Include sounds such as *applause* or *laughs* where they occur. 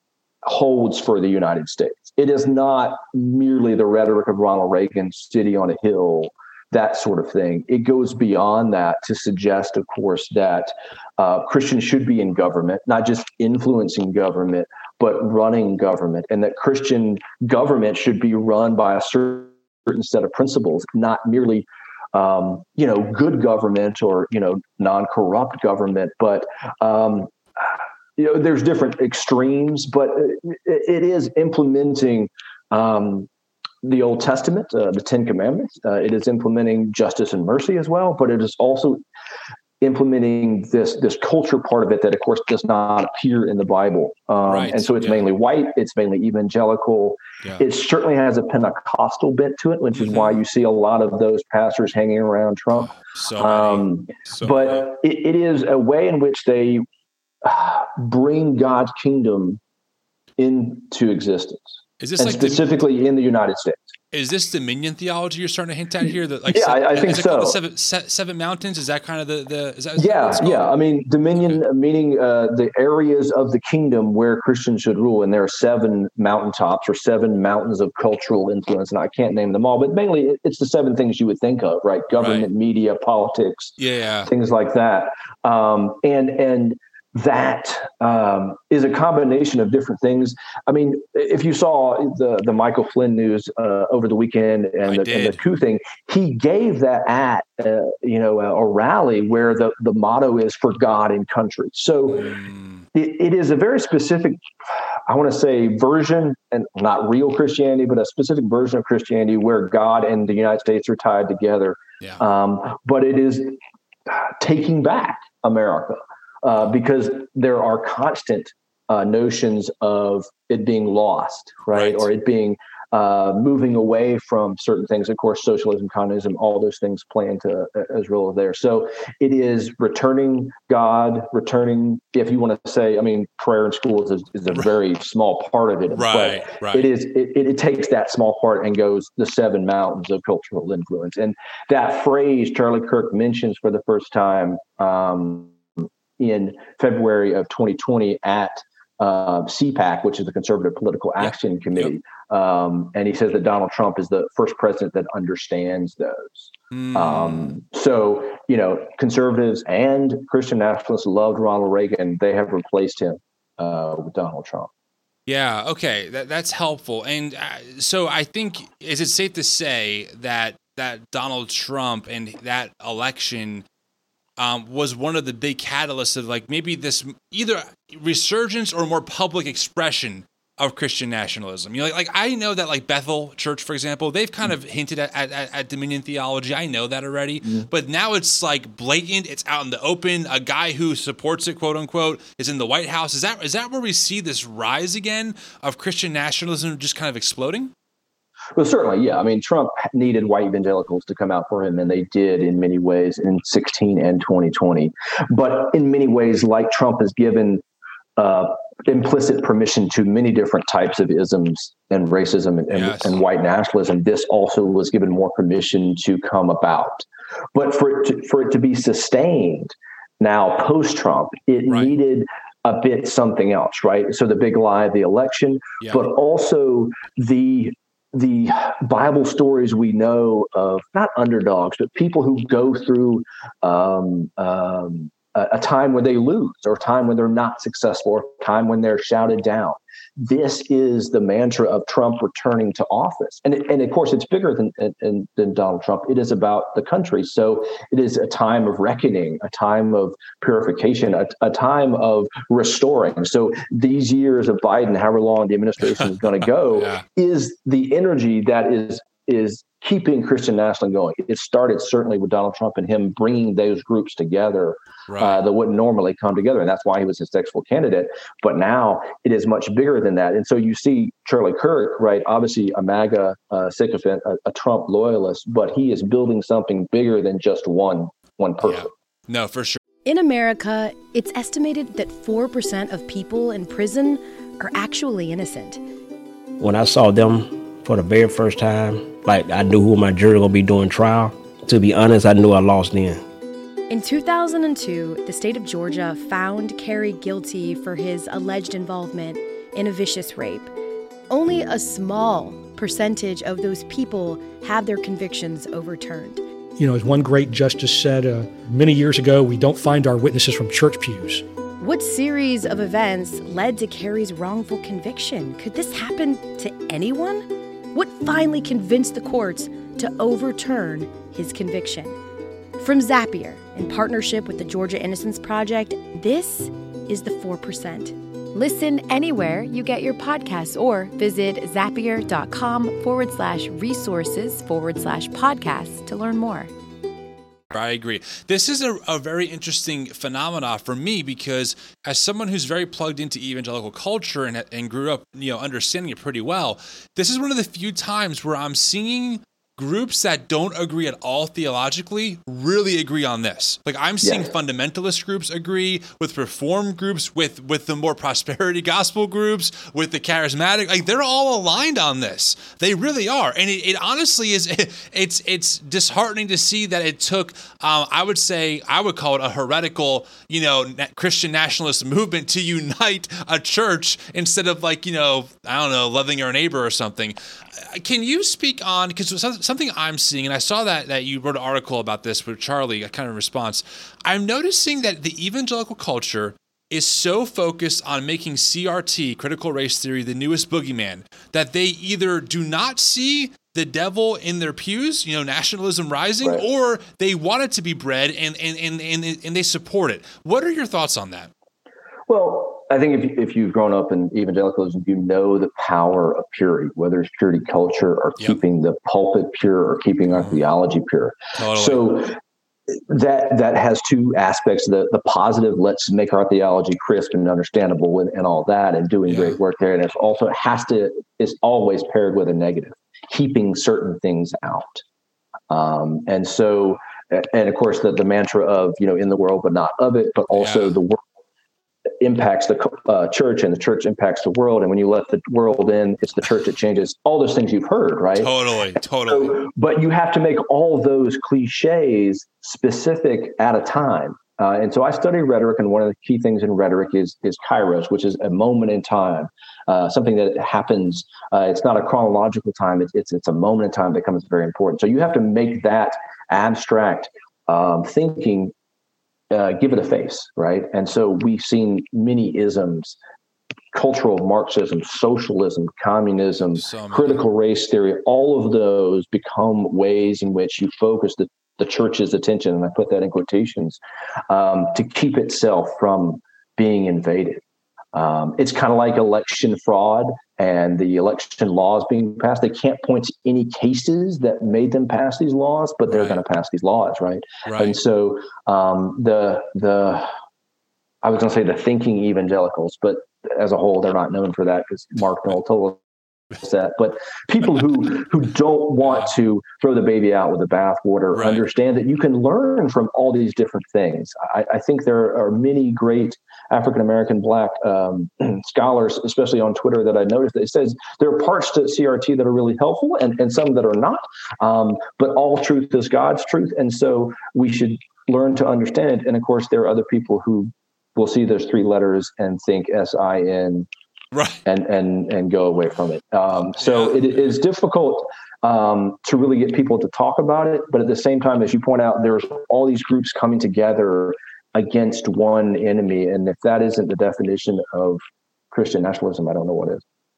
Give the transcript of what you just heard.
holds for the United States. It is not merely the rhetoric of Ronald Reagan, city on a hill, that sort of thing. It goes beyond that to suggest, of course, that uh, Christians should be in government, not just influencing government, but running government, and that Christian government should be run by a certain set of principles, not merely um, you know good government or you know non-corrupt government, but um, you know there's different extremes, but it, is implementing. Um, the Old Testament, uh, the Ten Commandments. Uh, it is implementing justice and mercy as well, but it is also implementing this this culture part of it that of course does not appear in the bible um, right. and so it's yeah. mainly white it's mainly evangelical yeah. it certainly has a pentecostal bent to it which is mm-hmm. why you see a lot of those pastors hanging around trump so um, so but it, it is a way in which they bring god's kingdom into existence is this and like specifically the, in the united states is this dominion theology you're starting to hint at here? That like yeah, seven, I, I think so. Seven, seven, mountains is that kind of the the is that, is yeah that yeah I mean dominion okay. meaning uh, the areas of the kingdom where Christians should rule, and there are seven mountaintops or seven mountains of cultural influence, and I can't name them all, but mainly it's the seven things you would think of, right? Government, right. media, politics, yeah, things like that, um, and and that um, is a combination of different things. I mean, if you saw the the Michael Flynn news uh, over the weekend and the, and the, coup thing, he gave that at uh, you know a, a, rally where the the motto is for God and country. So mm. it, it is a very specific, I want to say, version and not real Christianity, but a specific version of Christianity where God and the United States are tied together. Yeah. Um, but it is taking back America uh, because there are constant uh, notions of it being lost, right? right. Or it being uh, moving away from certain things. Of course, socialism, communism, all those things play into uh, as real there. So it is returning God, returning, if you want to say, I mean, prayer in schools is, is a very small part of it. Right, but right. It is, it, it takes that small part and goes the seven mountains of cultural influence. And that phrase Charlie Kirk mentions for the first time, um, in February of 2020 at uh, CPAC, which is the Conservative Political Action yep. Committee. Yep. Um, and he says that Donald Trump is the first president that understands those. Mm. Um, so, you know, conservatives and Christian nationalists loved Ronald Reagan. They have replaced him uh, with Donald Trump. Yeah. Okay. That, that's helpful. And uh, so I think is it safe to say that that Donald Trump and that election um, was one of the big catalysts of like maybe this either resurgence or more public expression of Christian nationalism. You know, like, like I know that like Bethel Church, for example, they've kind of hinted at, at, at Dominion theology. I know that already, mm-hmm. but now it's like blatant. It's out in the open. A guy who supports it, quote unquote, is in the White House. Is that is that where we see this rise again of Christian nationalism just kind of exploding? Well, certainly, yeah. I mean, Trump needed white evangelicals to come out for him, and they did in many ways in 16 and 2020. But in many ways, like Trump has given uh, implicit permission to many different types of isms and racism and, and, yes. and, white nationalism, this also was given more permission to come about. But for it to, for it to be sustained now post Trump, it right. needed a bit something else, right? So the big lie, of the election, yeah. but also the the Bible stories we know of not underdogs, but people who go through um, um, a, time when they lose, or a time when they're not successful, or a time when they're shouted down. This is the mantra of Trump returning to office, and and of course it's bigger than, than than Donald Trump. It is about the country. So it is a time of reckoning, a time of purification, a, a time of restoring. So these years of Biden, however long the administration is going *laughs* to go, yeah. is the energy that is is keeping Christian nationalism going. It started certainly with Donald Trump and him bringing those groups together right. uh, that wouldn't normally come together, and that's why he was a successful candidate. But now it is much bigger than that, and so you see Charlie Kirk, right? Obviously a MAGA uh, sycophant, a, a, Trump loyalist, but he is building something bigger than just one one person. Yeah. No, for sure. In America, it's estimated that four percent of people in prison are actually innocent. When I saw them for the very first time. Like I knew who my jury gonna be doing trial. To be honest, I knew I lost then. In 2002, the state of Georgia found Kerry guilty for his alleged involvement in a vicious rape. Only a small percentage of those people have their convictions overturned. You know, as one great justice said uh, many years ago, we don't find our witnesses from church pews. What series of events led to Kerry's wrongful conviction? Could this happen to anyone? What finally convinced the courts to overturn his conviction? From Zapier, in partnership with the Georgia Innocence Project, this is the 4%. Listen anywhere you get your podcasts or visit zapier.com forward slash resources forward slash podcasts to learn more. I agree. This is a, a very interesting phenomena for me because as someone who's very plugged into evangelical culture and, and grew up, you know, understanding it pretty well, this is one of the few times where I'm seeing groups that don't agree at all theologically really agree on this. Like I'm seeing yes. fundamentalist groups agree with reform groups, with with the more *laughs* prosperity gospel groups, with the charismatic. Like they're all aligned on this. They really are, and it, it honestly is. *laughs* It's it's disheartening to see that it took. Um, I would say I would call it a heretical, you know, Christian nationalist movement to *laughs* unite a church instead of like you know I don't know loving your neighbor or something. Can you speak on because something I'm seeing, and I saw that that you wrote an article about this with Charlie, a kind of response. I'm noticing that the evangelical culture is so focused on making CRT, critical race theory, the newest boogeyman, that they either do not see the devil in their pews, you know, nationalism rising, right. or they want it to be bred and, and, and, and, and they support it. What are your thoughts on that? Well, I think if, if you've grown up in evangelicalism, you know the power of purity, whether it's purity culture or yep. keeping the pulpit pure or keeping our mm-hmm. theology pure. Totally. So that that has two aspects the the positive let's make our theology crisp and understandable and, and all that and doing yeah. great work there and it also has to is always paired with a negative keeping certain things out um, and so and of course the, the mantra of you know in the world but not of it but also yeah. the world impacts the uh, church and the church impacts the world. And when you let the world in, it's the church that changes. All those things you've heard, right? Totally, totally. So, but you have to make all those cliches specific at a time. Uh, and so I study rhetoric, and one of the key things in rhetoric is is kairos, which is a moment in time, uh, something that happens. Uh, it's not a chronological time; it's, it's it's a moment in time that becomes very important. So you have to make that abstract um, thinking uh, give it a face, right? And so we've seen many isms cultural Marxism, socialism, communism, so critical race theory, all of those become ways in which you focus the, the church's attention, and I put that in quotations, um, to keep itself from being invaded. Um, it's kind of like election fraud and the election laws being passed. They can't point to any cases that made them pass these laws, but they're right. going to pass these laws, right? right. And so um, the the I was going to say the thinking evangelicals, but as a whole, they're not known for that because Mark Noll told that. But people who who don't want to throw the baby out with the bathwater right. understand that you can learn from all these different things. I, I think there are many great African American Black um, *clears throat* scholars, especially on Twitter, that I noticed that it says there are parts to CRT that are really helpful and, and some that are not. Um, but all truth is God's truth, and so we should learn to understand it. And of course, there are other people who will see those three letters and think S I N right. and and and go away from it. Um, so yeah. it is difficult um, to really get people to talk about it but at the same time as you point out there's all these groups coming together against one enemy and if that isn't the definition of christian nationalism i don't know what is